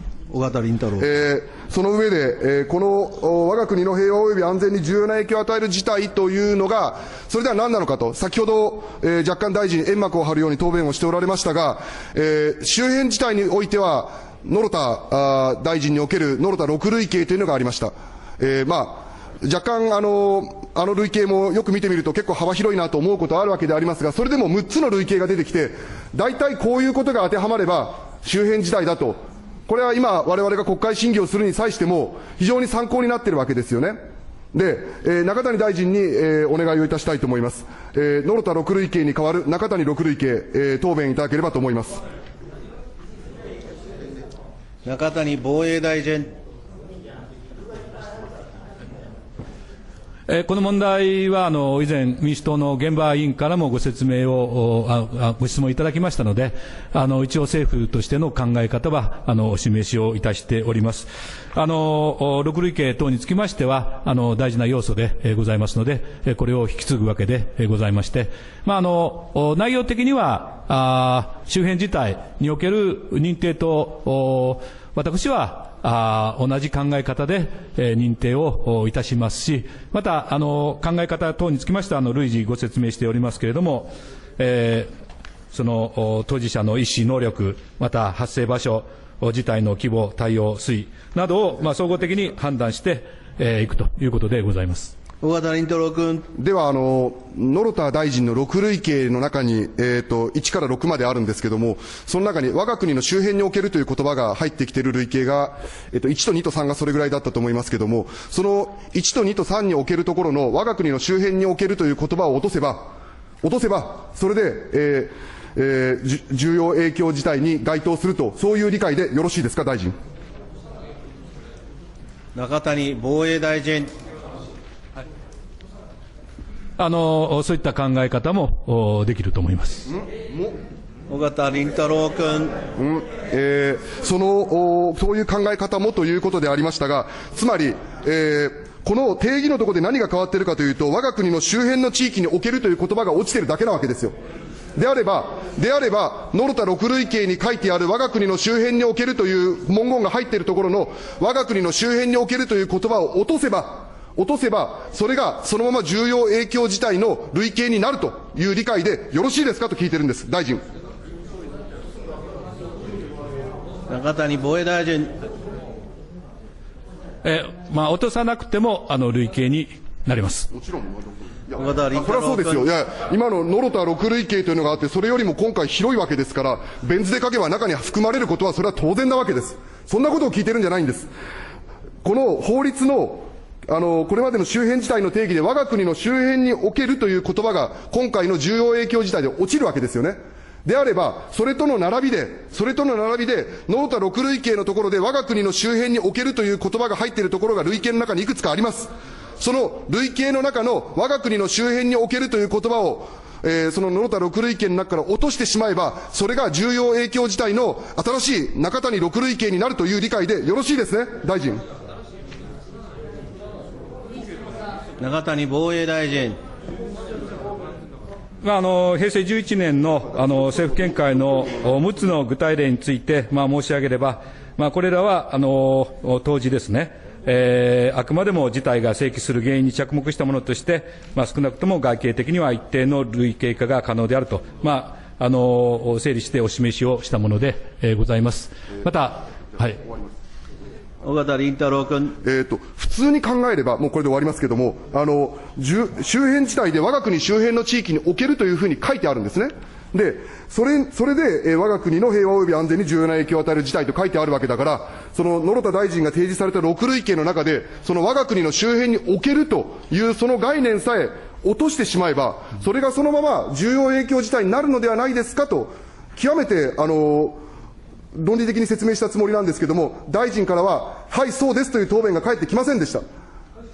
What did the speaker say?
尾形凛太郎。えー、その上で、えー、この我が国の平和及び安全に重要な影響を与える事態というのが、それでは何なのかと、先ほど、えー、若干大臣、煙幕を張るように答弁をしておられましたが、えー、周辺事態においては、野呂田大臣における野呂田6類型というのがありました。えー、まあ、若干、あの、あの類型もよく見てみると結構幅広いなと思うことあるわけでありますが、それでも6つの類型が出てきて、大体こういうことが当てはまれば、周辺事態だと。これは今、我々が国会審議をするに際しても、非常に参考になっているわけですよね。で、えー、中谷大臣に、えー、お願いをいたしたいと思います。えー、野呂田6類型に代わる中谷6類型、えー、答弁いただければと思います。中谷防衛大臣。えこの問題は、あの、以前、民主党の現場委員からもご説明を、あご質問いただきましたので、あの、一応政府としての考え方は、あの、お示しをいたしております。あの、お六類型等につきましては、あの、大事な要素で、ございますので、これを引き継ぐわけで、ございまして、まあ、あの、内容的には、あ周辺事態における認定と、私は、あ同じ考え方で、えー認定をいたしますし、また、あの、考え方等につきましては、あの、類似ご説明しておりますけれども、えーその、当事者の意思、能力、また発生場所、事態の規模、対応、推移などを、まあ、総合的に判断して、えーいくということでございます。尾形凛太郎君。では、あの、野呂田大臣の6類型の中に、えっ、と、1から6まであるんですけども、その中に我が国の周辺におけるという言葉が入ってきている類型が、えっ、と、1と2と3がそれぐらいだったと思いますけども、その1と2と3におけるところの我が国の周辺におけるという言葉を落とせば、落とせば、それで、えーえーじゅ重要影響事態に該当すると、そういう理解でよろしいですか、大臣。中谷防衛大臣。あの、そういった考え方もおできると思います。尾形凛太郎君。うんえーそのおそういう考え方もということでありましたが、つまり、えーこの定義のところで何が変わっているかというと、我が国の周辺の地域におけるという言葉が落ちているだけなわけですよ。であれば、であれば、ノルタ6類型に書いてある我が国の周辺におけるという文言が入っているところの、我が国の周辺におけるという言葉を落とせば、落とせば、それがそのまま重要影響事態の類型になるという理解でよろしいですかと聞いてるんです、大臣。中谷防衛大臣。えーまあ、落とさなくても、あの、類型になります。もちろん、これはそう。ですよ。いや、今のノロタ6類型というのがあって、それよりも今回広いわけですから、ベン図で書けば中に含まれることは、それは当然なわけです。そんなことを聞いてるんじゃないんです。この法律の、あの、これまでの周辺事態の定義で我が国の周辺におけるという言葉が、今回の重要影響事態で落ちるわけですよね。であれば、それとの並びで、それとの並びで、ノータ6類型のところで我が国の周辺におけるという言葉が入っているところが類型の中にいくつかあります。その類型の中の我が国の周辺におけるという言葉を、えーそのノータ6類型の中から落としてしまえば、それが重要影響事態の新しい中谷6類型になるという理解でよろしいですね、大臣。中谷防衛大臣。まあ、あの平成11年のあの政府見解の6つの具体例について、まあ、申し上げれば、まあ、これらはあの当時ですね、えーあくまでも事態が生起する原因に着目したものとして、まあ、少なくとも外形的には一定の類型化が可能であると、まあ、あの整理してお示しをしたもので、えーございます。また、はい。尾形凛太郎君。えー、と普通に考えれば、もうこれで終わりますけれども、あの周辺地帯で我が国周辺の地域におけるというふうに書いてあるんですね。で、それそれで、えー我が国の平和及び安全に重要な影響を与える事態と書いてあるわけだから、その野呂田大臣が提示された6類型の中で、その我が国の周辺におけるというその概念さえ落としてしまえば、それがそのまま重要影響事態になるのではないですかと、極めて、あの論理的に説明したつもりなんですけども、大臣からは、はい、そうですという答弁が返ってきませんでした。